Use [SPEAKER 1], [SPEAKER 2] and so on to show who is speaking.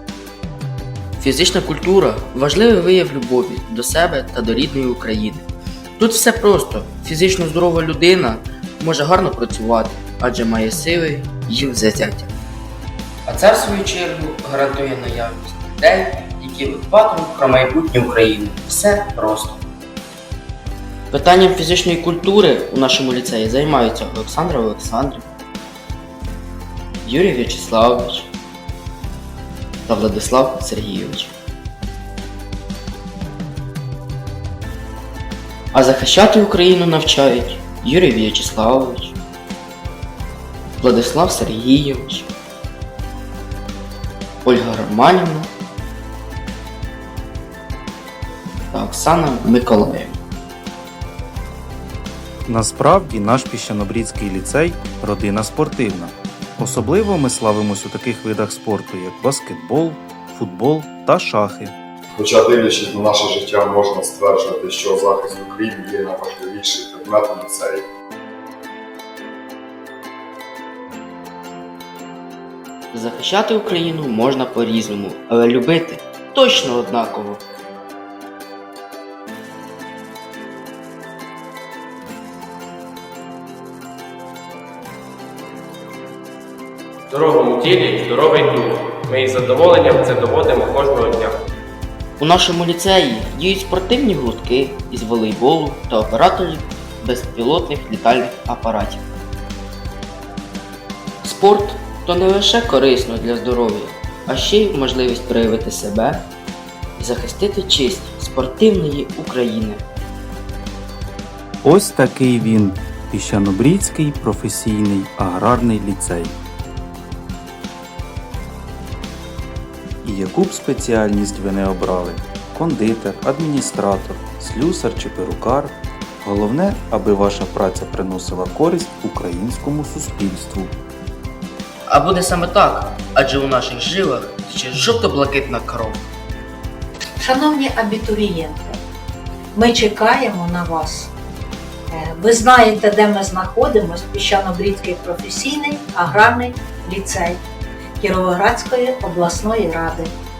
[SPEAKER 1] Фізична культура важливий вияв любові до себе та до рідної України. Тут все просто. Фізично здорова людина може гарно працювати, адже має сили їм взяття. А це, в свою чергу, гарантує наявність людей, які дбатимуть про майбутнє України. Все просто. Питанням фізичної культури у нашому ліцеї займаються Олександра Олександрівна, Юрій В'ячеславович та Владислав Сергійович. А захищати Україну навчають Юрій В'ячеславович, Владислав Сергійович, Ольга Романівна та Оксана Миколаївна.
[SPEAKER 2] Насправді наш піщанобрідський ліцей родина спортивна. Особливо ми славимось у таких видах спорту, як баскетбол, футбол та шахи.
[SPEAKER 3] Хоча дивлячись на наше життя, можна стверджувати, що захист України є найважливіший предмет у ліцеї.
[SPEAKER 1] Захищати Україну можна по-різному, але любити точно однаково.
[SPEAKER 4] Здоровому тілі здоровий дух. Ми із задоволенням це доводимо кожного дня.
[SPEAKER 1] У нашому ліцеї діють спортивні гуртки із волейболу та операторів безпілотних літальних апаратів. Спорт то не лише корисно для здоров'я, а ще й можливість проявити себе і захистити честь спортивної України.
[SPEAKER 2] Ось такий він піщанобрідський професійний аграрний ліцей. І яку б спеціальність ви не обрали кондитер, адміністратор, слюсар чи перукар. Головне, аби ваша праця приносила користь українському суспільству.
[SPEAKER 1] А буде саме так, адже у наших жилах ще жовто-блакитна кров.
[SPEAKER 5] Шановні абітурієнти, ми чекаємо на вас. Е, Ви знаєте, де ми знаходимося, Піщано-Брідський професійний аграрний ліцей Кіровоградської обласної ради.